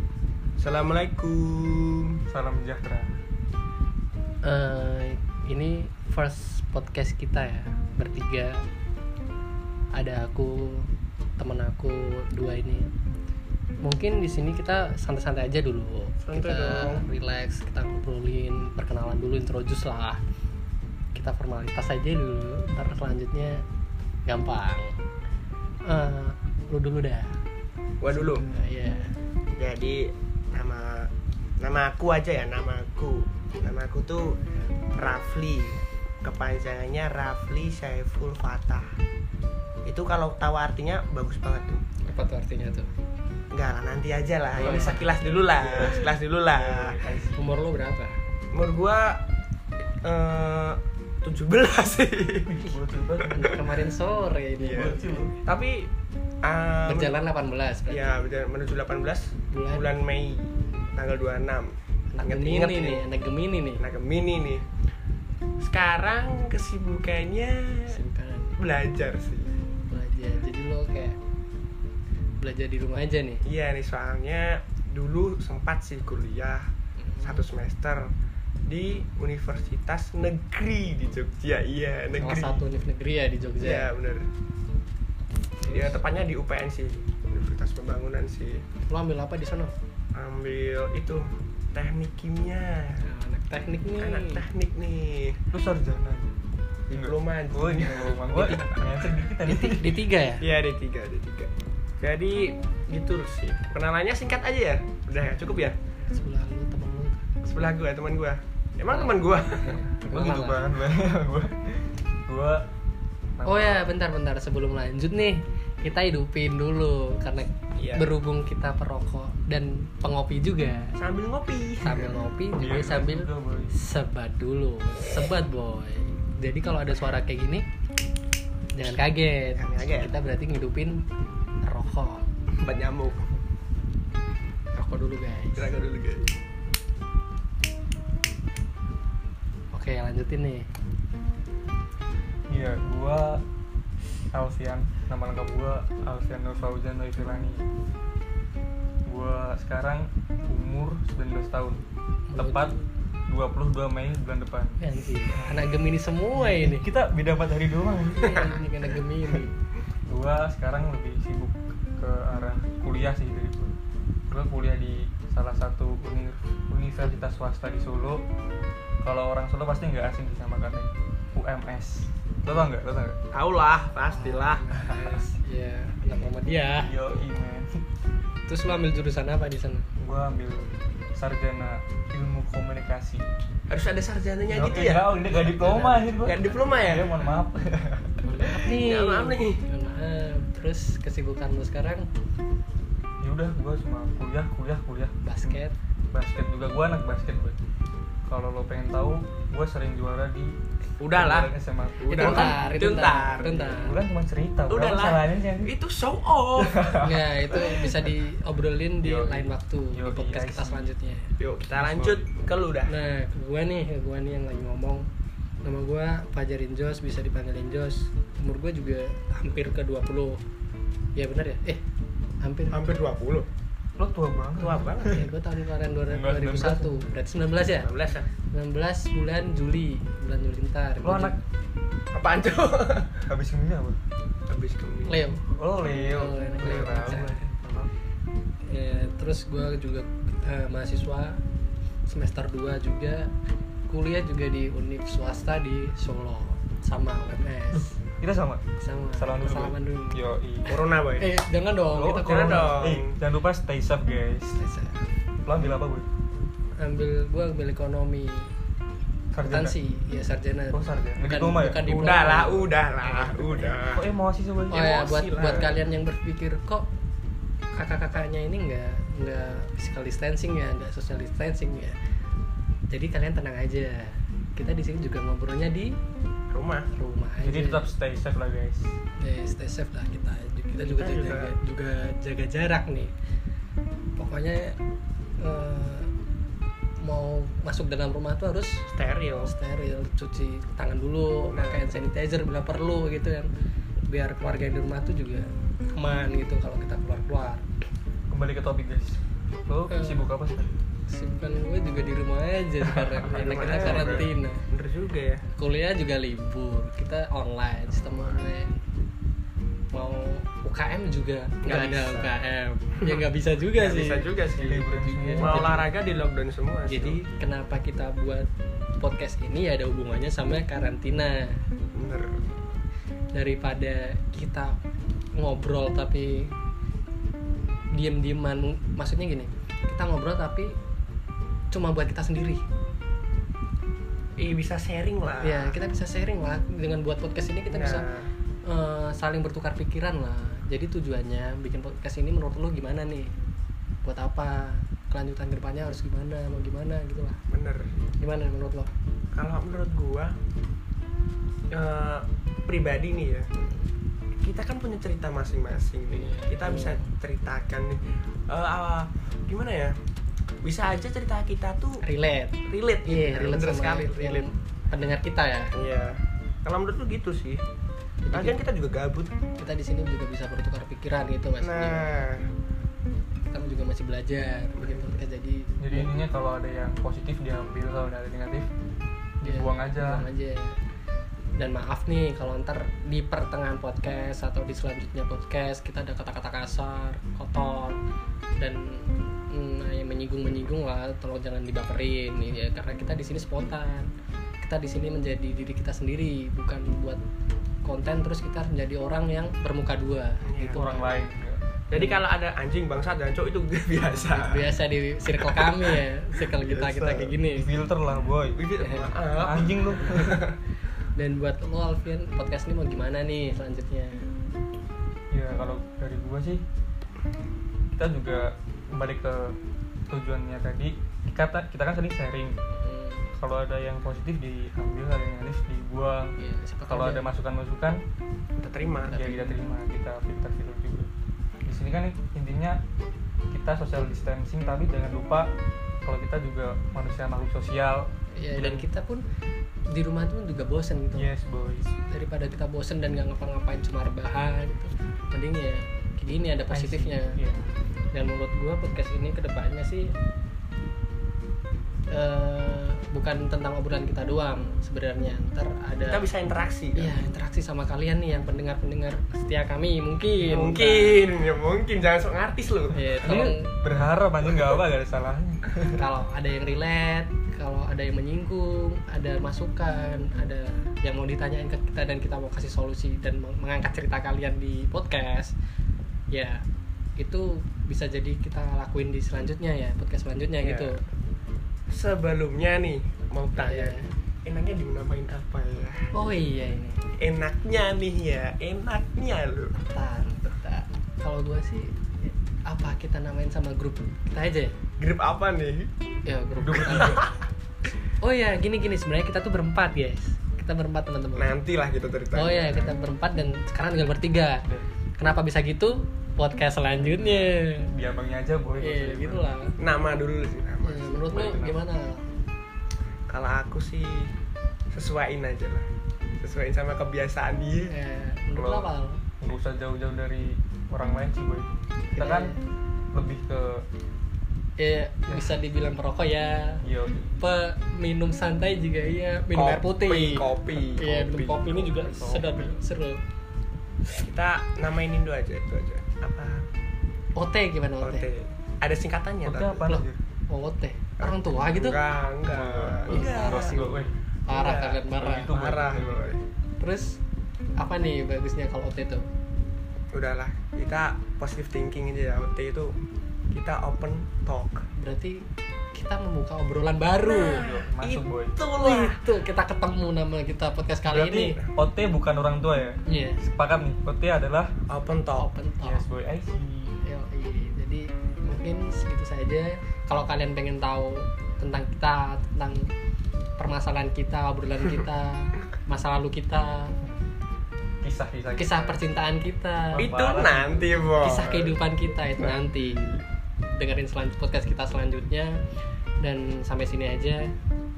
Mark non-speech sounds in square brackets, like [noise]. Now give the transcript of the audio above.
Assalamualaikum. Salam sejahtera. Eh, ini first podcast kita ya bertiga. Ada aku, temen aku dua ini. Mungkin di sini kita santai-santai aja dulu. Santai kita dong. relax, kita ngobrolin, perkenalan dulu, introduce lah. Kita formalitas aja dulu. Ntar selanjutnya gampang. Eh, lu dulu dah. Gua dulu. Iya. Jadi nama nama aku aja ya, nama aku. Nama aku tuh Rafli. Kepanjangannya Rafli Saiful Fatah. Itu kalau tahu artinya bagus banget tuh. Apa tuh artinya tuh? Enggak lah, nanti aja lah. Ini Boleh. sekilas dulu lah, sekilas dulu lah. Umur lu berapa? Umur gua eh 17 sih. kemarin sore ini Iya. Tapi eh, berjalan 18 berarti Ya, berjalan menuju 18 Bulan. bulan, Mei tanggal 26. anak gemini Ingat-ingat nih anak gemini nih Nah, Gemini nih. Sekarang kesibukannya Simpan, belajar sih. kan? belajar jadi lo kayak belajar di rumah aja nih Iya nih soalnya dulu sempat sih kuliah satu semester di Universitas Negeri di Jogja. salah Iya, negeri. satu univ negeri ya di Jogja Iya, bener. Ya, tepatnya di UPN sih, Universitas Pembangunan sih. lo ambil apa di sana Ambil itu teknik kimia. Nah, anak teknik nih Anak teknik nih. Lu sarjana. Diploman. Gue ini diploman. Gue nyancer di, dikit tadi. ti- di tiga ya Oh, Iya D3, D3 Jadi gitu sih Perkenalannya singkat aja ya? Udah ya, cukup ya? sebelah lu temen lu Sebelah gue, teman gue Emang teman gue? Gue gitu Kenalan. banget banget [laughs] gue. Gue. Oh ya, bentar-bentar sebelum lanjut nih, kita hidupin dulu karena Iya. berhubung kita perokok dan pengopi juga. [laughs] Sambil ngopi Sambil ngopi juga Iya, sambil juga, Boy. sebat dulu. Sebat, boy. Jadi kalau ada suara kayak gini jangan kaget. Jangan kaget. Kita berarti ngidupin rokok. Obat nyamuk Rokok dulu, guys. Kira-kira dulu guys Oke, lanjutin nih. Iya, gue Alfian. Nama lengkap gue Alfian Nur Fauzan Doi Firani. Gue sekarang umur 19 tahun. Tepat 22 Mei bulan depan. Ya, Ganti. Anak Gemini semua ini. Kita beda 4 hari doang. ini anak Gemini. gua sekarang lebih sibuk ke arah kuliah sih dari gua gua kuliah di salah satu uni- universitas swasta di Solo kalau orang Solo pasti nggak asing sih sama kata UMS lo tau nggak lo tau nggak Tau lah, pastilah Ya, anak Muhammadiyah. yo men Terus lo ambil jurusan apa di sana? gua ambil sarjana ilmu komunikasi Harus ada sarjananya Yo, gitu eh, ya? nggak, ini gak diploma anjir gua Gak diploma ya? ya mohon maaf Maaf nih. Ya, maaf nih. Ya, maaf. Terus kesibukan lo sekarang ya udah gua cuma kuliah kuliah kuliah basket. basket juga gue anak basket Boy. kalau lo pengen tahu gue sering juara di Udah lah kejuaraan SMA Udah itu kan? ntar, itu Itu ntar, ntar. itu ntar. bukan kan cuma cerita bro. Udah lah Salahin aja. Itu show [laughs] off Nah, itu bisa diobrolin di Yoi. lain waktu di Yoi, podcast I kita see. selanjutnya. Yuk kita lanjut ke lu dah Nah, ke gua nih, ke gua nih yang lagi ngomong. Nama gua Fajarin Jos, bisa dipanggilin Jos. Umur gua juga hampir ke 20. Ya benar ya? Eh, hampir. 20 lo tua banget Tua banget Ya, gua tahun kemarin 19, 2001. Berarti 19 ya? 16 ya? 19 bulan Juli, bulan Juli ntar. lo anak Apaan tuh? habis ini apa Habis kemini Leo. lo Leo Oh, anak Leo. tahu gua. Ya, terus gue juga eh, mahasiswa semester 2 juga kuliah juga di univ swasta di Solo sama UMS kita sama sama salaman dulu salaman dulu. yo Corona boy Eh jangan dong kita corona corona. dong. jangan lupa stay safe guys Bisa. lo ambil apa gue Ambil gue ambil ekonomi akuntansi ya sarjana. Oh, sarjana. Bukan, Diploma ya? bukan diploma. Udah lah, udah lah, udah kok emosi sih Oh ya, Emosi buat lah. buat kalian yang berpikir kok kakak-kakaknya ini nggak nggak physical distancing ya, nggak social distancing ya. Jadi kalian tenang aja. Kita di sini juga ngobrolnya di Rumah rumah aja. jadi tetap stay safe lah guys Eh, stay safe lah kita. Kita juga Kita jaga juga. juga. jaga jarak nih. Pokoknya eh, mau masuk dalam rumah tuh harus steril steril, cuci tangan dulu, Nah. pakai hand sanitizer bila perlu gitu kan. Biar keluarga yang di rumah tuh juga aman gitu kalau kita keluar-keluar. kembali ke topik guys lo Eh. sibuk apa sih Sibukan gue juga di rumah aja sekarang Di karena rumah kita aja. karantina. bener juga ya Kuliah juga libur, kita online, sistem online. Mau UKM juga nggak Nggak ada bisa. UKM, ya nggak bisa juga Nggak sih. bisa juga sih Liburan semua. mau olahraga di lockdown semua sih. Iya. Jadi kenapa kita buat podcast ini ya ada hubungannya sama karantina bener daripada kita ngobrol tapi diem-dieman maksudnya gini kita ngobrol tapi cuma buat kita sendiri Ih, Iya, bisa sharing lah ya kita bisa sharing lah dengan buat podcast ini kita Nah, bisa eh, saling bertukar pikiran lah jadi tujuannya bikin podcast ini menurut lo gimana nih buat apa kelanjutan kedepannya harus gimana mau gimana gitu lah bener gimana menurut lo kalau menurut gua eh, pribadi nih ya kita kan punya cerita masing-masing nih Iya. kita bisa ceritakan nih Eh, ah, gimana ya bisa aja cerita kita tuh relate relate gitu Iya, ya, relate bener sama sekali yang relate pendengar kita ya. iya kalau menurut lu gitu sih Jadi lagian kita juga gabut Kita di sini juga bisa bertukar pikiran gitu mas. nah Kita juga masih belajar begitu kita jadi jadi ininya kalau ada yang positif diambil kalau ada yang negatif ya, dibuang aja. Buang aja. Dan maaf nih kalau ntar di pertengahan podcast atau di selanjutnya podcast kita ada kata-kata kasar, kotor dan mm, yang menyinggung-menyinggung lah tolong jangan dibaperin ya karena kita di sini spontan. Kita di sini menjadi diri kita sendiri bukan buat konten terus kita menjadi orang yang bermuka dua Iya. gitu orang lain jadi kalau ada anjing bangsa dan cowok itu [laughs] biasa biasa di circle kami ya circle kita kita kayak gini filter lah boy Bibit, Iya. ah, maaf. Ah. anjing [laughs] lu dan buat lo Alvin podcast ini mau gimana nih selanjutnya Hmm. ya kalau dari gua sih kita juga kembali ke tujuannya tadi kita kita kan sering sharing Hmm, kalau ada yang positif diambil ada yang negatif dibuang ya, siapa kalau tahu ada masukan-masukan kita terima Kita ya kita terima kita filter filter juga di sini kan intinya kita social distancing tapi jangan lupa kalau kita juga manusia makhluk sosial ya, dan kita pun di rumah tuh juga bosen gitu yes boys daripada kita bosen dan nggak ngapa-ngapain cuma rebahan gitu mending ya kayak gini ada positifnya Iya. dan menurut gua podcast ini kedepannya sih eh, bukan tentang obrolan kita doang sebenarnya ntar ada kita bisa interaksi kan? Iya interaksi sama kalian nih yang pendengar-pendengar setia kami mungkin. mungkin ya mungkin jangan sok ngartis lu Ya, Ini tolong berharap anjing nggak apa gak ada salahnya kalau ada yang relate, kalau ada yang menyinggung, ada masukan, ada yang mau ditanyain ke kita dan kita mau kasih solusi dan meng- mengangkat cerita kalian di podcast, ya itu bisa jadi kita lakuin di selanjutnya ya podcast selanjutnya Iya. gitu. sebelumnya nih mau tanya Iya. enaknya dinamain apa ya Oh iya ini. enaknya nih ya enaknya lu Bentar, bentar. Kalau gua sih apa kita namain sama grup kita aja ya? grup apa nih Ya grup. [laughs] oh ya gini gini sebenarnya kita tuh berempat guys. Kita berempat teman-teman. nantilah kita cerita Oh ya kita berempat dan sekarang tinggal bertiga. Kenapa bisa gitu? Podcast selanjutnya. di abangnya aja boy Iya gitu lah. nama dulu sih nama Ya, menurut lo gimana? kalau aku sih sesuaiin aja lah sesuaiin sama kebiasaan dia Ya, menurut lo apa? nggak usah jauh-jauh dari orang lain sih boy kita Iya. kan lebih ke Ya, bisa dibilang perokok ya. yo Peminum santai juga iya. Minum air Kopi, putih. kopi, Iya minum kopi. kopi ini juga Kopi. sedap ya, seru. kita namain Indo aja itu aja apa OT gimana OT? OT ada singkatannya oke tapi. apa Iya, Loh. anjir? Oh, OT. Orang tua gitu. enggak Eh, enggak Enggak. Terus gua, woy. Parah Iya. kalian parah. Begitu. marah boy. Terus apa nih bagusnya kalau OT tuh? udahlah kita positive thinking aja ya OT itu kita open talk Berarti kita membuka obrolan Nah, baru. Yo, masuk boy Wih, itu kita ketemu nama kita podcast kali berarti ini. OT bukan orang tua ya Iya. sepakat nih OT adalah open talk Open talk. yes boy I see Yoi. Jadi mungkin segitu saja. Kalau kalian pengen tahu tentang kita, tentang permasalahan kita, [laughs] obrolan kita, masa lalu kita, kisah-kisah kisah percintaan kita, Oke. itu nanti boy kisah kehidupan kita itu nanti. Dengerin selan- podcast kita selanjutnya dan sampai sini aja.